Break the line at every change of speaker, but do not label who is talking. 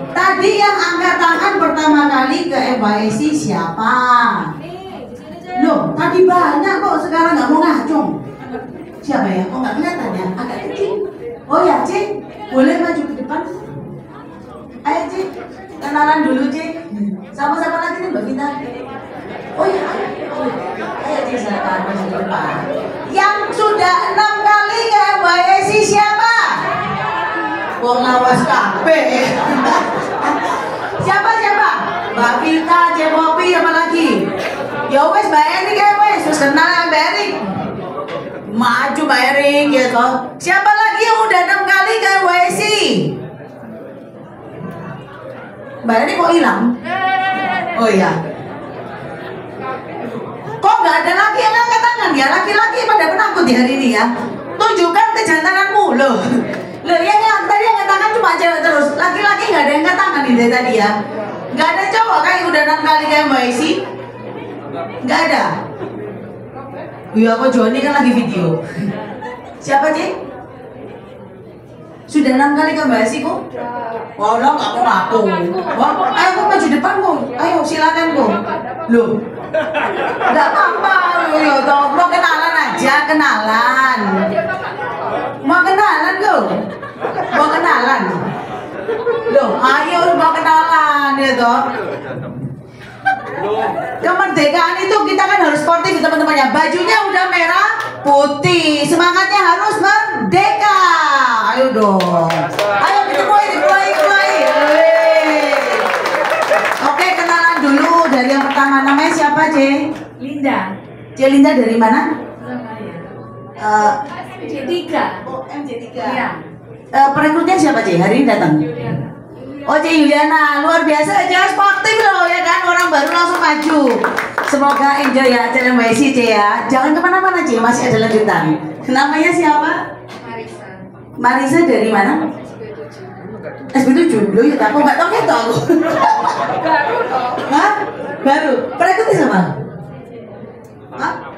Tadi yang angkat tangan pertama kali ke FYC siapa? Loh, tadi banyak kok sekarang nggak mau ngacung. Siapa ya? Kok nggak kelihatan ya? Agak kecil. Oh ya, Cik. Boleh maju ke depan? Ayo, Cik. Kenalan dulu, Cik. Sama siapa lagi nih, Mbak Vita? Oh iya, ayo. Ayo, Cik, silakan maju ke depan. Wong lawas kabeh. siapa siapa? Mbak Vita, Cik Popi, apa lagi? Ya wes Mbak Erik ya wes, terus kenal ya Mbak Erik. Maju Mbak Erik ya toh. Siapa lagi yang udah enam kali ke WC? Mbak Erik kok hilang? Oh iya. Kok nggak ada lagi yang angkat tangan ya? Laki-laki pada penakut di hari ini ya. Tunjukkan kejantananmu. Loh yang yang tadi yang angkat tangan cuma cewek terus. Laki-laki nggak ada yang angkat tangan di dari tadi ya. Nggak ada cowok kayak udah enam kali kayak Mbak Esi. Nggak ada. Iya kok Joni kan lagi video. Siapa Cik? Sudah enam kali ke Mbak Esi kok? Wah lo nggak mau ngaku. Wah, ayo kok maju depan kok. Ayo silakan kok. Loh, nggak apa-apa. Yo toh mau kenalan aja kenalan. Mau kenalan kok? Mau kenalan? Loh, ayo mau toh. Kemerdekaan itu kita kan harus sportif teman-temannya. Bajunya udah merah, putih. Semangatnya harus merdeka. Ayo dong. Ayo kita mulai, mulai, mulai. Oke, kenalan dulu dari yang pertama. Namanya siapa, C?
Linda.
C Linda dari mana?
Surabaya.
Uh,
MC3.
oh, MJ3.
Iya.
Uh, perekrutnya siapa, C? Hari ini datang.
Juliana.
Oh, Oce Yuliana, luar biasa aja, sportif loh ya kan Orang baru langsung maju Semoga enjoy ya acara Mbak Isi ya Jangan ke mana-mana Cik, masih ada lanjutan Namanya siapa?
Marisa
Marisa dari mana?
SB7
dulu ya, aku nggak tahu ya, itu aku. Baru dong. Hah? Baru. Pernah ikut sama? Hah?